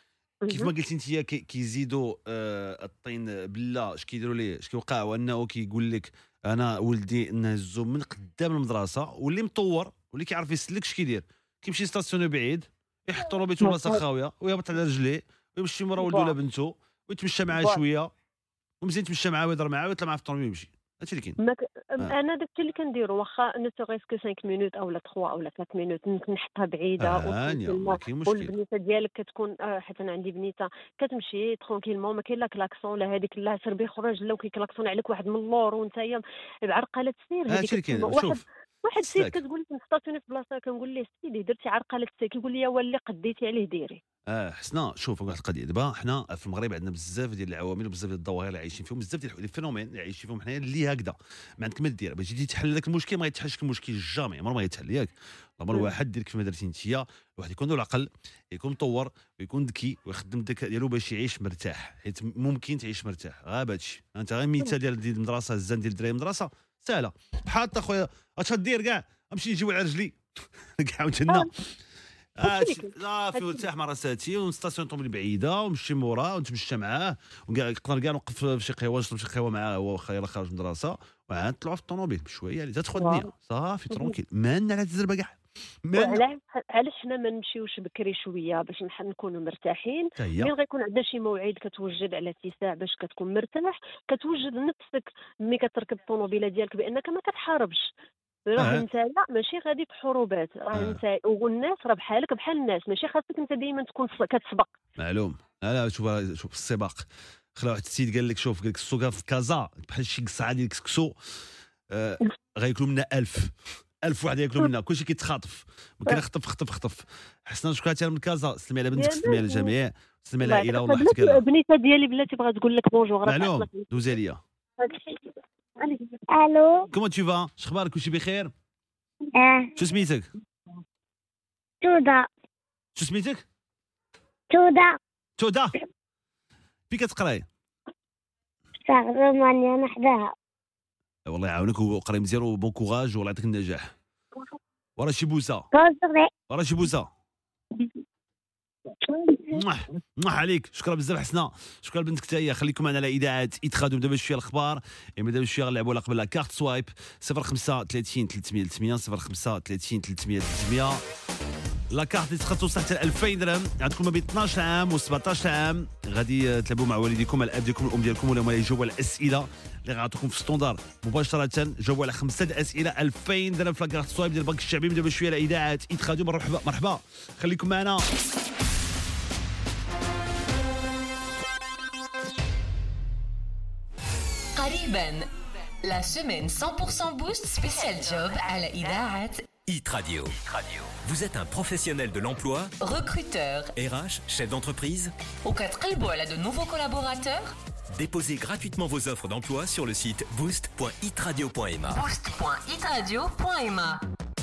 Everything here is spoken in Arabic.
كيف ما قلتي انت كي- كيزيدوا آه الطين بلا اش كيديروا ليه؟ اش كيوقع؟ هو انه كيقول لك أنا ولدي نهزو من قدام المدرسة واللي مطور واللي كيعرف يسلك اش كيدير؟ كيمشي يستاسيوني بعيد. يحط روبيتو بلاصه. خاويه ويهبط على رجليه ويمشي مورا ولده ولا. بنته ويتمشى معاه. شوية ومزيان يتمشى معاه ويهضر معاه ويطلع معاه في الطوموبيل ويمشي هادشي اللي كاين. آه. أنا داكشي اللي كنديرو واخا نو سوغيس كو 5 مينوت اولا 3 اولا 4 مينوت يمكن نحطها بعيدة هانيه. ما كاين مشكل والبنيته ديالك كتكون آه، حيت أنا عندي بنيتة كتمشي ترونكيلمون ما كاين لا كلاكسون لا هذيك لا سربي خرج لا وكيكلاكسون عليك واحد من اللور وانت بعرقلة السير هذيك هادشي اللي كاين شوف واحد السيد الساك. كتقول لك نستاسيوني في بلاصه كنقول ليه سيدي درتي عرقله السير كيقول لي واللي قديتي عليه ديري. آه حسنا شوف واحد القضية. دابا حنا في المغرب عندنا بزاف ديال العوامل وبزاف ديال الظواهر اللي عايشين فيهم بزاف ديال الفينومين اللي عايشين فيهم حنايا اللي هكذا. ما عندك ما دير. باش تجي تحل لك المشكل ما يتحلش لك المشكل جامي عمره ما يتحل ياك الأمر مم. واحد دير كيف ما درتي انت الواحد يكون له العقل يكون مطور ويكون ذكي ويخدم الذكاء ديالو باش يعيش مرتاح. حيت ممكن تعيش مرتاح. غير هادشي أنت غير مثال ديال المدرسة الزان ديال الدراري المدرسة. سهله حاط أخويا أش دير كاع؟ امشي نجيو على رجلي. كاع وتهنا آه. لا في ارتاح مع راساتي ونستاسيون طوموبيل بعيده ونمشي موراه ونتمشى معاه. نقدر كاع نوقف في شي قهوة نشرب شي قهوة معاه هو يلاه خارج من المدرسة. وعاد نطلعوا في الطوموبيل بشوية. اللي تدخل. الدنيا صافي ترونكيل. مالنا على الزربة كاع. من... علاش حنا ما نمشيوش بكري شوية باش نكونوا مرتاحين؟ ملي غيكون عندنا شي موعد كتوجد على اتساع باش كتكون مرتاح كتوجد نفسك ملي كتركب الطوموبيله ديالك بأنك ما كتحاربش. راه انت لا ماشي غادي في حروبات راه آه. والناس راه بحالك بحال الناس ماشي خاصك انت دائما تكون كتسبق. معلوم. لا شوف شوف السباق. خلا واحد السيد قال لك شوف قال لك السوكه في كازا بحال شي قصعة ديال الكسكسو آه غياكلوا منها 1000 ألف واحد ياكلوا منا كلشي كيتخاطف. كنا خطف خطف خطف. حسنا شكرا حتى من كازا؟ سلمي على بنتك سلمي على الجميع. سلمي على العائلة والله حيت بنيته ديالي بلاتي بغات تقول لك بونجور معلوم. دوزي عليا. ألو. كومون تو فا شخبارك كلشي بخير؟ آه. شو سميتك؟ تودا. شو سميتك؟ تودا. تودا. فين كتقراي في ماني أنا حداها والله يعاونك. وقراي مزيان وبون كوراج والله يعطيك النجاح. ورا شي بوسه ورا شي بوسه موح موح عليك. شكرا بزاف حسنا شكرا لبنتك حتى هي خليكم معنا على إذاعة يتخادم دابا شوية الأخبار. إما دابا شوية غنلعبوا على قبل. لا كارت سوايب 05 30 300 300 05 30 300 300 لا كارت اللي توصل حتى 2000 درهم. عندكم ما بين 12 عام و 17 عام. غادي تلعبوا مع والديكم الأب ديالكم الأم ديالكم ولا هما يجاوبوا على الأسئلة اللي غنعطيكم في ستوندار مباشرة جاوبوا على خمسة د أسئلة. 2000 درهم في لا كارت سوايب ديال البنك الشعبي دابا شوية على إذاعة يتخادم مرحبا مرحبا. خليكم معنا. قريبا. لا سemaine 100% boost. Spécial job à la إذاعة Hit Radio. Vous êtes un professionnel de l'emploi Recruteur. RH, chef d'entreprise Au Aucas Tribol a de nouveaux collaborateurs Déposez gratuitement vos offres d'emploi sur le site boost.itradio.ma. Boost.itradio.ma.